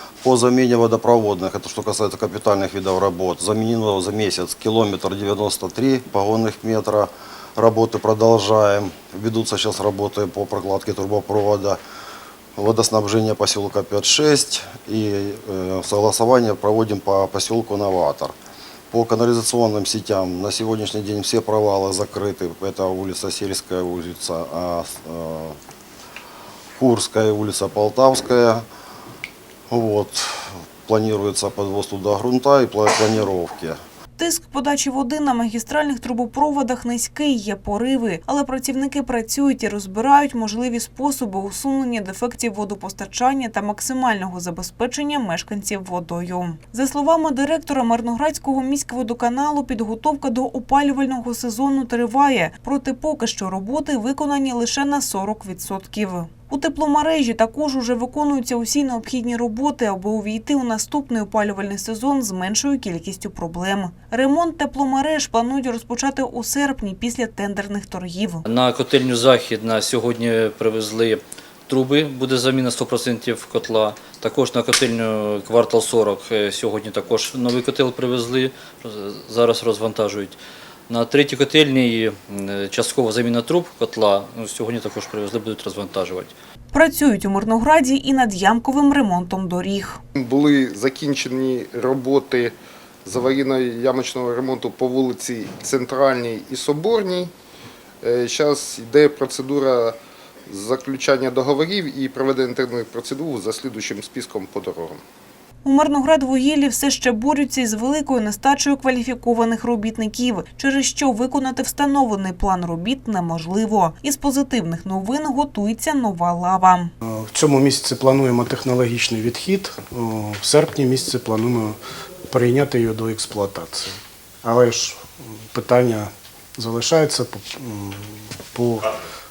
По заміні водопроводних, це що стосується капітальних видів робот, замінено за місяць кілометр 93 погонних метра. Роботи продовжуємо. Ведуться зараз роботи по прокладці трубопроводу. Водоснабжения поселка 5-6 и э, согласование проводим по поселку Новатор. По канализационным сетям на сегодняшний день все провалы закрыты. Это улица Сельская, улица а, э, Курская, улица Полтавская. Вот. Планируется подвоз туда грунта и пла- планировки. Тиск подачі води на магістральних трубопроводах низький, є пориви, але працівники працюють і розбирають можливі способи усунення дефектів водопостачання та максимального забезпечення мешканців водою. За словами директора Марноградського міськводоканалу, підготовка до опалювального сезону триває, проте поки що роботи виконані лише на 40%. У тепломережі також уже виконуються усі необхідні роботи, аби увійти у наступний опалювальний сезон з меншою кількістю проблем. Ремонт тепломереж планують розпочати у серпні після тендерних торгів. На котельню Захід на сьогодні привезли труби, буде заміна 100% котла. Також на котельню квартал 40 е, сьогодні також новий котел привезли, зараз розвантажують. На третій котельні е, часткова заміна труб котла. ну, Сьогодні також привезли, будуть розвантажувати. Працюють у Мирнограді і над ямковим ремонтом доріг. Були закінчені роботи з аварійно-ямочного ремонту по вулиці Центральній і Соборній. Зараз йде процедура заключання договорів і проведення тендерних процедур за слідуючим списком по дорогам. У Мирноградвугіллі все ще борються із великою нестачею кваліфікованих робітників, через що виконати встановлений план робіт неможливо. Із позитивних новин готується нова лава. В цьому місяці плануємо технологічний відхід. В серпні місяці плануємо прийняти її до експлуатації. Але ж питання залишається по, по,